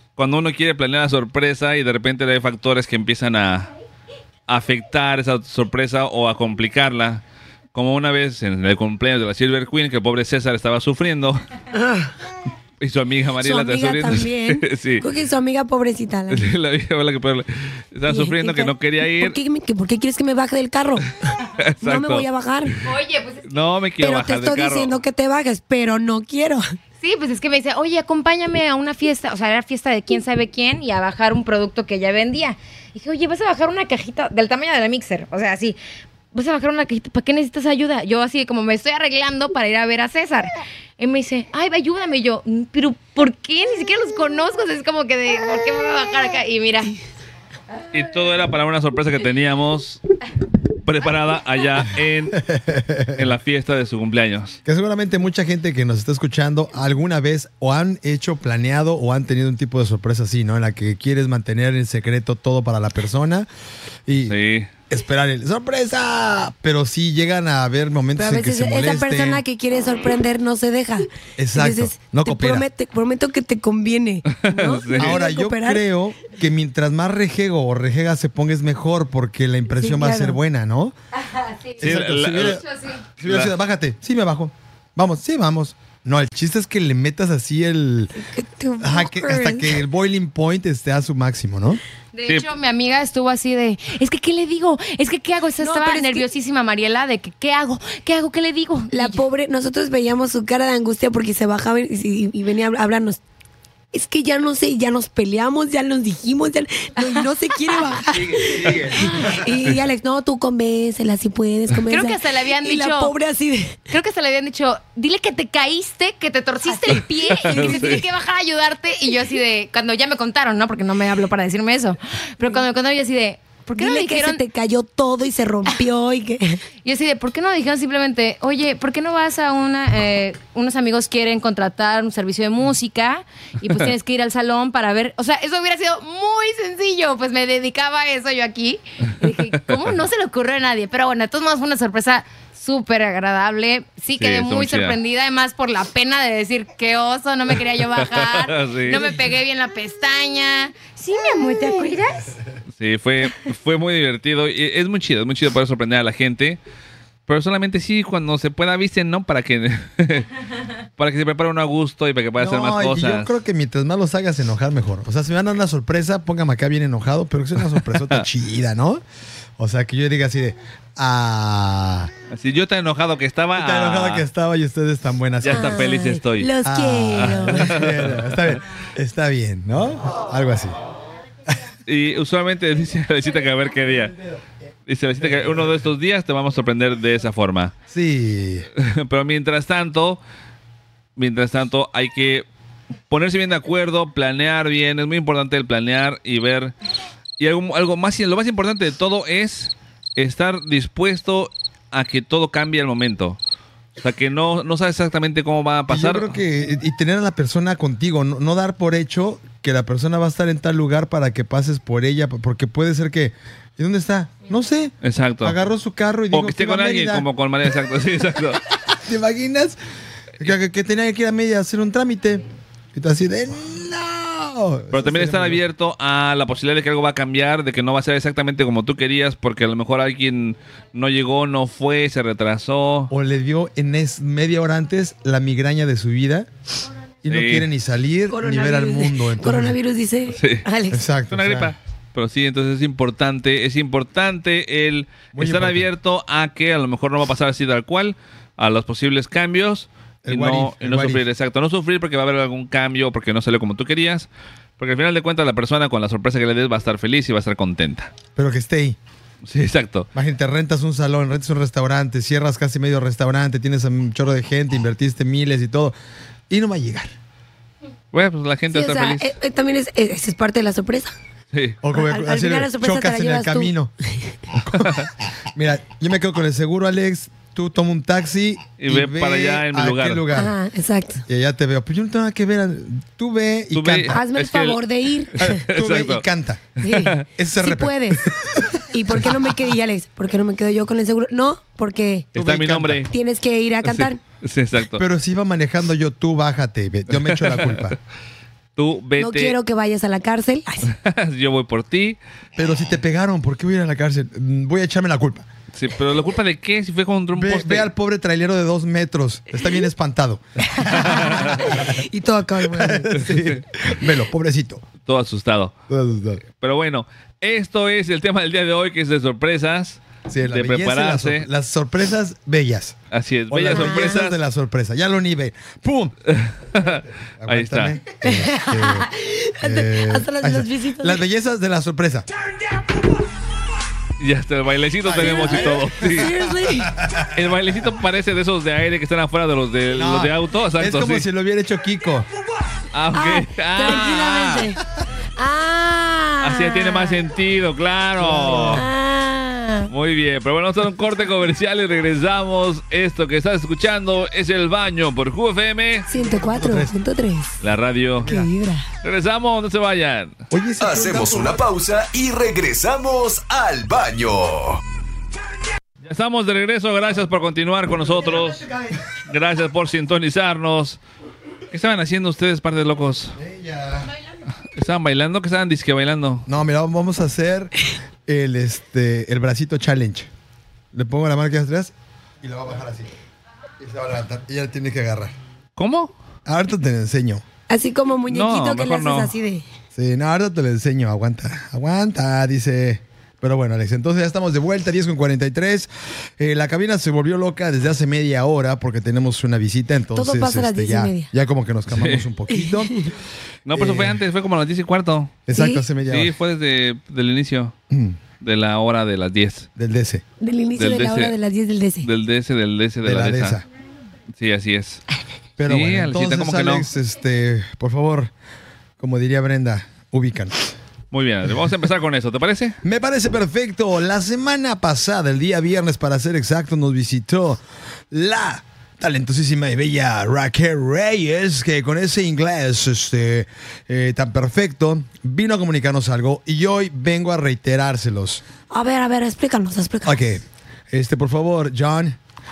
cuando uno quiere planear la sorpresa y de repente hay factores que empiezan a afectar esa sorpresa o a complicarla. Como una vez en el cumpleaños de la Silver Queen, que el pobre César estaba sufriendo. Y su amiga Mariela Ah. su amiga está sufriendo. también. sí. Cookie, su amiga pobrecita. la- La vieja fue la que peor le- Estaba Oye, sufriendo ¿qué que no quería ir. ¿Por qué, me- que- por qué quieres que me baje del carro? No me Exacto. voy a bajar. Oye, pues No me quiero pero te bajar del estoy carro. diciendo que te bajes, pero no quiero. Sí, pues es que me dice, oye, acompáñame a una fiesta, o sea, era fiesta de quién sabe quién y a bajar un producto que ya vendía. dije, oye, vas a bajar una cajita del tamaño de la mixer, o sea, así, vas a bajar una cajita, ¿para qué necesitas ayuda? Yo así como me estoy arreglando para ir a ver a César. Y me dice, ay, ayúdame Y yo, "Mm, pero ¿por qué? Ni siquiera los conozco, o sea, es como que de, ¿por qué me voy a bajar acá? Y mira, Y todo era para una sorpresa que teníamos preparada allá en, en la fiesta de su cumpleaños. Que seguramente mucha gente que nos está escuchando alguna vez o han hecho, planeado o han tenido un tipo de sorpresa así, ¿no? En la que quieres mantener en secreto todo para la persona y esperar el sorpresa. Pero sí llegan a haber momentos Pero a en que veces se esa molesten. persona que quiere sorprender no se deja. Exacto, Entonces, no te coopera. promete- prometo que te conviene. ¿no? Sí. Ahora, yo Cooperar. creo que mientras más rejego o rejega se ponga es mejor porque la impresión va a ser claro. buena, ¿no? Ah, Sí, Exacto, la- si hubiera- la- Si hubiera la- sido, bájate. Sí, me bajo. Vamos, sí, vamos. No, el chiste es que le metas así el... Ajá, que- hasta que el boiling point esté a su máximo, ¿no? de Sí. hecho, mi amiga estuvo así de, es que, ¿qué le digo? Es que, ¿qué hago? O sea, No, estaba pero es que- nerviosísima Mariela de que, ¿qué hago? ¿Qué hago? ¿Qué le digo? La pobre, nosotros veíamos su cara de angustia porque se bajaba y, y- y venía a hablarnos. Es que ya no sé, ya nos peleamos, ya nos dijimos, ya no, y no se quiere bajar. Y Alex, no, tú convéncela si puedes, convéncela. Creo que hasta le habían Y dicho. la pobre así de. Creo que hasta le habían dicho, dile que te caíste, que te torciste el pie y que Sí. se tiene que bajar a ayudarte. Y yo así de, cuando ya me contaron, ¿no? Porque no me habló para decirme eso. Pero cuando me contaron, yo así de, ¿por qué no Dile le que dijeron? se te cayó todo y se rompió y que. Yo así de, ¿por qué no dijeron simplemente, oye, ¿por qué no vas a una, eh, unos amigos quieren contratar un servicio de música y pues tienes que ir al salón para ver? O sea, eso hubiera sido muy sencillo, pues me dedicaba a eso yo aquí. Y dije, ¿cómo no se le ocurrió a nadie? Pero bueno, de todos modos fue una sorpresa súper agradable. Sí, Sí, quedé estuvo muy chida. sorprendida, además por la pena de decir, qué oso, no me quería yo bajar, Sí. no me pegué bien la pestaña. Sí, mi amor, ¿te acuerdas? Sí, fue, fue muy divertido. Y es muy chido, es muy chido poder sorprender a la gente. Pero solamente sí, cuando se pueda, avisen, ¿no? Para que, para que se prepare uno a gusto y para que pueda hacer No, más y cosas. Yo creo que mientras más los hagas enojar, mejor. O sea, si me van a dar una sorpresa, póngame acá bien enojado, pero que sea una sorpresota chida, ¿no? O sea, que yo diga así de, ah, Así, yo tan enojado que estaba. ah, tan enojada que estaba y ustedes tan buenas. Ya tan Ah, Ay, feliz estoy. los Ah. quiero. los quiero. Está bien, está bien, ¿no? Algo así. Y usualmente dice a la cita que a ver qué día. Dice a la cita que uno de estos días te vamos a sorprender de esa forma. Sí. Pero mientras tanto, mientras tanto hay que ponerse bien de acuerdo, planear bien. Es muy importante el planear y ver. Y algo, algo más, lo más importante de todo es estar dispuesto a que todo cambie al momento. O sea, que no, no sabes exactamente cómo va a Y Pues Yo pasar. creo que, y tener a la persona contigo, no, no dar por hecho que la persona va a estar en tal lugar para que pases por ella, porque puede ser que, ¿y dónde está? No sé. Exacto. Agarró su carro y Pues dijo, o que esté "Iba a con alguien, Mérida". como con María. Exacto, sí, exacto. ¿Te imaginas? Que, que- que tenía que ir a media a hacer un trámite. Y tú así de no. Pero también estar abierto a la posibilidad de que algo va a cambiar, de que no va a ser exactamente como tú querías, porque a lo mejor alguien no llegó, no fue, se retrasó. O le dio en es- media hora antes la migraña de su vida y no Sí. quiere ni salir ni ver al mundo. entonces- Coronavirus dice. Sí. Alex. Exacto. Una o sea, gripa. Pero sí, entonces es importante, es importante el Muy estar importante. abierto a que a lo mejor no va a pasar así tal cual, a los posibles cambios El y what no, if, y el no what sufrir, if. exacto, no sufrir porque va a haber algún cambio, porque no salió como tú querías, porque al final de cuentas la persona con la sorpresa que le des va a estar feliz y va a estar contenta. Pero que esté ahí. Sí, exacto. Imagínate, rentas un salón, rentas un restaurante, cierras casi medio restaurante, tienes a un chorro de gente, invertiste miles y todo. Y no va a llegar. Bueno, pues la gente va Sí, a o estar sea, feliz. eh, eh, también es, eh, esa es parte de la sorpresa. Sí. O como Al- al así, final la sorpresa te la chocas en el llevas tú. camino. Mira, yo me quedo con el seguro, Alex. Tú toma un taxi Y ve para allá en mi a lugar. aquel lugar. Ajá, exacto. Y allá te veo. Pues yo no tengo nada que ver. Tú ve y Tú ve- canta. Hazme el Es que el- favor de ir. Tú ve Exacto. y canta. Sí, Ese es sí RP. puedes. ¿Y por qué no me quedé, y Alex? ¿Por qué no me quedo yo con el seguro? No, porque Tú ve Está y mi canta. nombre. tienes que ir a cantar. Sí, sí, exacto. Pero si iba manejando yo, tú bájate. ve. Yo me echo la culpa. Tú vete. No quiero que vayas a la cárcel. Ay, sí. Yo voy por ti. Pero si te pegaron, ¿por qué voy a ir a la cárcel? Mm, Voy a echarme la culpa. Sí, pero la culpa de qué si fue contra un Ve, poste. ve al pobre trailero de dos metros. Está bien espantado. y todo acá, güey. Sí. Velo, pobrecito. Todo asustado. Todo asustado. Pero bueno, esto es el tema del día de hoy, que es de sorpresas. Sí, la de belleza y la prepararse. sor- las sorpresas bellas. Así es, O Pues bellas las bellezas sorpresas. de la sorpresa. Ya lo ni ve. ¡Pum! Ahí está. Aguántame. Eh, Hasta las- ahí está. las visitas. Las bellezas de la sorpresa. Y hasta el bailecito tenemos y todo. Sí. Seriously. El bailecito parece de esos de aire que están afuera de los de, No, los de auto. Exacto, es como sí. si lo hubiera hecho Kiko. Ah, Ah, ok. Ah, Tranquilamente. Ah. así tiene más sentido, claro. Ah. Muy bien, pero bueno, vamos a un corte comercial y regresamos. Esto que estás escuchando es El Baño por QFM, 104.3. la radio. Que vibra. Regresamos, no se vayan. Hacemos una pausa y regresamos al baño. Ya estamos de regreso, gracias por continuar con nosotros. Gracias por sintonizarnos. ¿Qué estaban haciendo ustedes, par de locos? ¿Estaban bailando? ¿Qué estaban disque bailando? No, mira, vamos a hacer el, este, el bracito challenge. Le pongo la mano aquí atrás y la va a bajar así. Y se va a levantar. Y ya tiene que agarrar. ¿Cómo? Ahorita te lo enseño. Así como muñequito que mejor le haces no. así de. Sí, no, ahorita te lo enseño. Aguanta, aguanta, dice. Pero bueno, Alex, entonces ya estamos de vuelta, 10 con 43. Eh, la cabina se volvió loca desde hace media hora porque tenemos una visita, entonces pasa a las este, 10 y ya, media. ya como que nos calmamos Sí. un poquito. No, pues eso fue Eh. antes, fue como a las 10 y cuarto. Exacto, ¿Sí? hace media Sí, hora. fue desde el inicio Mm, de la hora de las 10. del DC, Del inicio Del de la DC. hora de las 10 del DC. Del DS, del DS, de, de la, la DESA. DESA. Sí, así es. Pero Sí, bueno, Alexita, entonces, ¿cómo que no? Alex, este, por favor, como diría Brenda, ubícanos. Muy bien, Adri, vamos a empezar con eso, ¿te parece? Me parece perfecto. La semana pasada, el día viernes para ser exacto, nos visitó la talentosísima y bella Raquel Reyes, que con ese inglés este, eh, tan perfecto vino a comunicarnos algo y hoy vengo a reiterárselos. A ver, a ver, explícanos, explícanos. Ok, este, por favor, John.